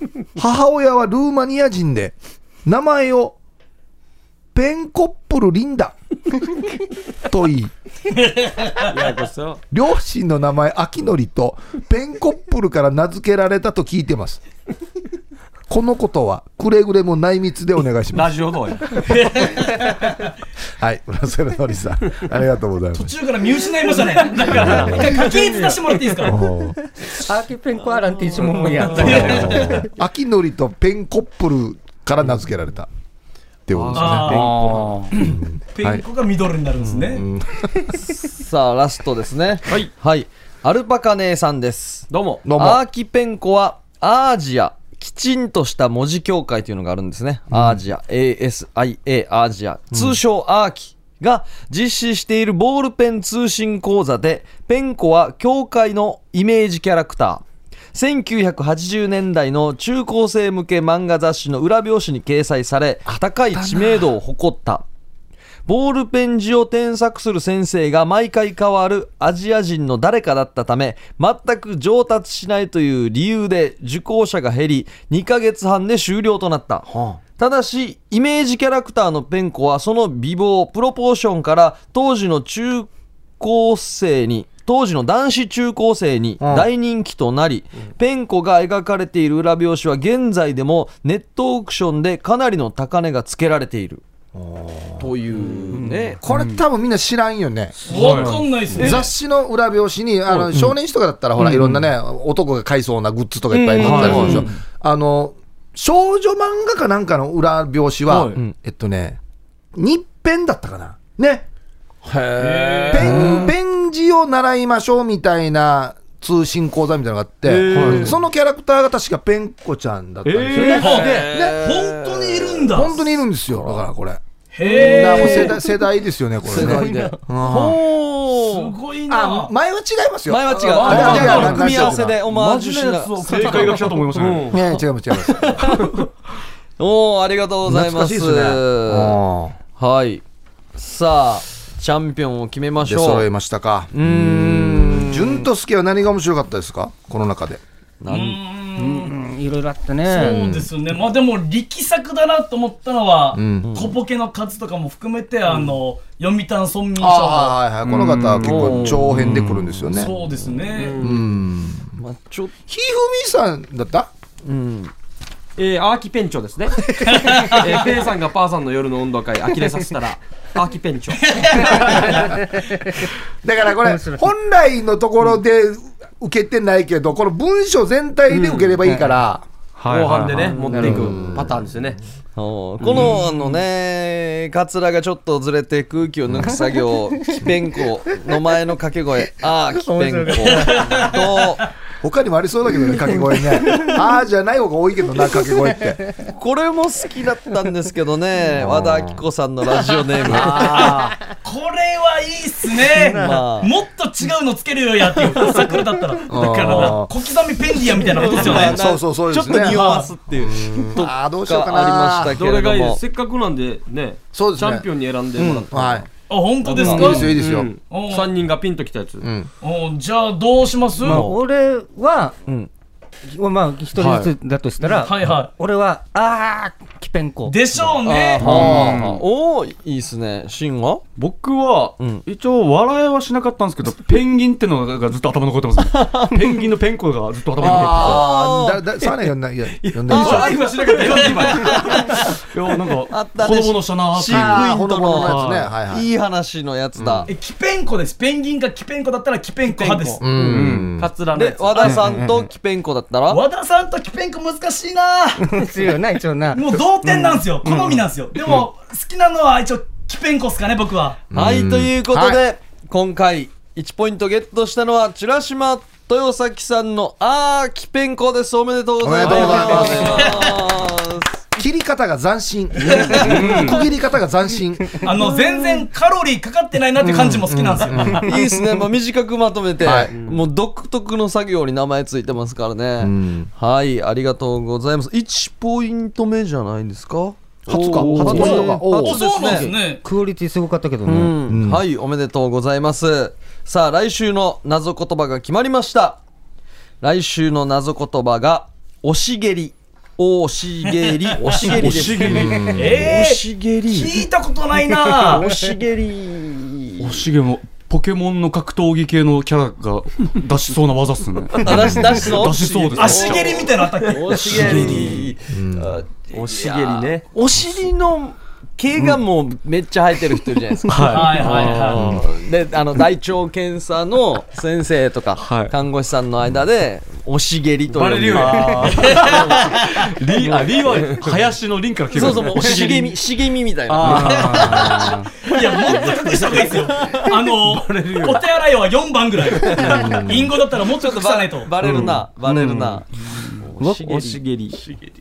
母親はルーマニア人で名前をペンコップルリンダと言い両親の名前明則とペンコップルから名付けられたと聞いてますこのことはくれぐれも内密でお願いしまラジオどうや。すはい浦添のりさんありがとうございます途中から見失いましたね。だから、一回書き出してもらっていいですかおーアーキペンコアランって一問もや。秋のりとペンコップルから名付けられたってことですね。ああーーペンコがミドルになるんですね。さあラストですねはい、アルパカ姉さんですどうも。どうもアーキペンコはアージアきちんとした文字協会というのがあるんですね、アージア ASIA アージア通称アーキが実施しているボールペン通信講座でペンコは協会のイメージキャラクター1980年代の中高生向け漫画雑誌の裏表紙に掲載され高い知名度を誇ったボールペン字を添削する先生が毎回変わるアジア人の誰かだったため、全く上達しないという理由で受講者が減り、2ヶ月半で終了となった。ただし、イメージキャラクターのペンコはその美貌、プロポーションから当時の中高生に、当時の男子中高生に大人気となり、ペンコが描かれている裏表紙は現在でもネットオークションでかなりの高値がつけられている。というね、これ多分みんな知らんよね。わかんないですね。雑誌の裏表紙に、あの、少年誌とかだったら、ほら、いろんなね、男が買いそうなグッズとかいっぱい載ってたりするでしょ。あの、少女漫画かなんかの裏表紙は、えっとね、日編だったかな。ね。ペン、ペン字を習いましょうみたいな通信講座みたいなのがあって、そのキャラクターが確かペンコちゃんだったんですよね。ね本当にいるんだ本当にいるんですよ。だからこれ。へなもう世代世代ですよね、これね。すごいなあ前は違いますよ。前は違うあれあ違うの組み合わせでオマージュしな正解が来たと思いましたね。いや違 う違います。おおありがとうございます懐かしいですねはいさあチャンピオンを決めましでょ揃うえましたか。うーん。潤と助は何が面白かったですかこの中で。うんいろいろあったそうね。ですね、まあでも力作だなと思ったのは、ん小ボケの数とかも含めて、あの読谷村民賞あーはいはいはい。この方は結構長編で来るんですよね。そうですね、うん。まあちょっひふみさんだったえー、アーキペンチョです ね。えー、ペンさんがパーさんの夜の温度会、呆れさせたら、アーキペンチョ。だからこれ、本来のところで受けてないけど、この文章全体で受ければいいから、後半でね、持っていくパターンですよね。おーこのあのねカツラがちょっとずれて空気を抜く作 業キペンコの前の掛け声ああキペンコ他にもありそうだけどね、掛け 声ね。ああじゃない方が多いけどな、掛け声って。とこれも好きだったんですけどね和田アキ子さんのラジオネームこれはいいっすね、まあもっと違うのつけるよやって いう策略だったら、だからな小刻みペンギンやみたいなことですよね。 そうそうそうちでょっすとね。匂わすっていうとああ、どうしようかな。かありましたけどれれがどいいでもすせっかくなんでね、そうですねチャンピオンに選んでもらった。はい。あ本当ですかいいですよ、いいですよ。おー3人がピンときたやつ。おーじゃあどうします、まあ俺は、まあ一人ずつだとしたら、はいは俺はあーキペンコい。。でしょうねあーおおいいっすねシンは僕は、一応笑いはしなかったん ですけど、ペンギンってのがずっと頭残ってます、ね。ペンギンのペンコがずっと頭残っああ、だ、だ、サーネ呼んだ、いや、呼んでいいですてます。笑いはしなかったよ、今。いや、 なんか、子供のしたなーって飼育あいう。ー員ほとのぼののやつね。のはいはい。いい話のやつだえキペンコですペンギンかキペンコだったらキペンコ派ですうん。カツラのやでつ。和田さんとキペンコだったら和田さんとキペンコ難しいなですよな一応な。もう同点なんですよ、好みなんですよ、でも好きなのは一応キペンコっすかね僕ははい、ということで、は今回1ポイントゲットしたのはチュラシマ豊崎さんのあーキペンコですおめでとうございますおめでとうございます切り方が斬新。区切り方が斬新。あの全然カロリーかかってないなって感じも好きなんですいよ、いです ね、まあ、短くまとめて、はいもう独特の作業に名前ついてますからね、んはいありがとうございます1ポイント目じゃないんですか初かおー初ポイントかおー初 そうでなんですすねねクオリティすごかったけどね。うんはいおめでとうございますさあ来週の謎言葉が決まりました来週の謎言葉がおしげりおしげり おしげりですえおー、しげり聞いたことないなおしげりおしげも、ポケモンの格闘技系のキャラが出しそうな技っすね。 あ出し出しの出しそうですね。足蹴りみたいなのあったっけおしげりあおしげりね。お尻の毛がもうめっちゃ生えてる人いるじゃないですか、はいはいはであの大腸検査の先生とか、はい看護師さんの間でおしげりと呼んでリーは、リーは林のリンから来てそくるうそうもうおしげみしげみみたいなはいいやもっと隠した方がいいですよあ のお手洗いは4番ぐらい隠語だったらもうちょっと隠さないとバレるな、バレるな、僕おしげり。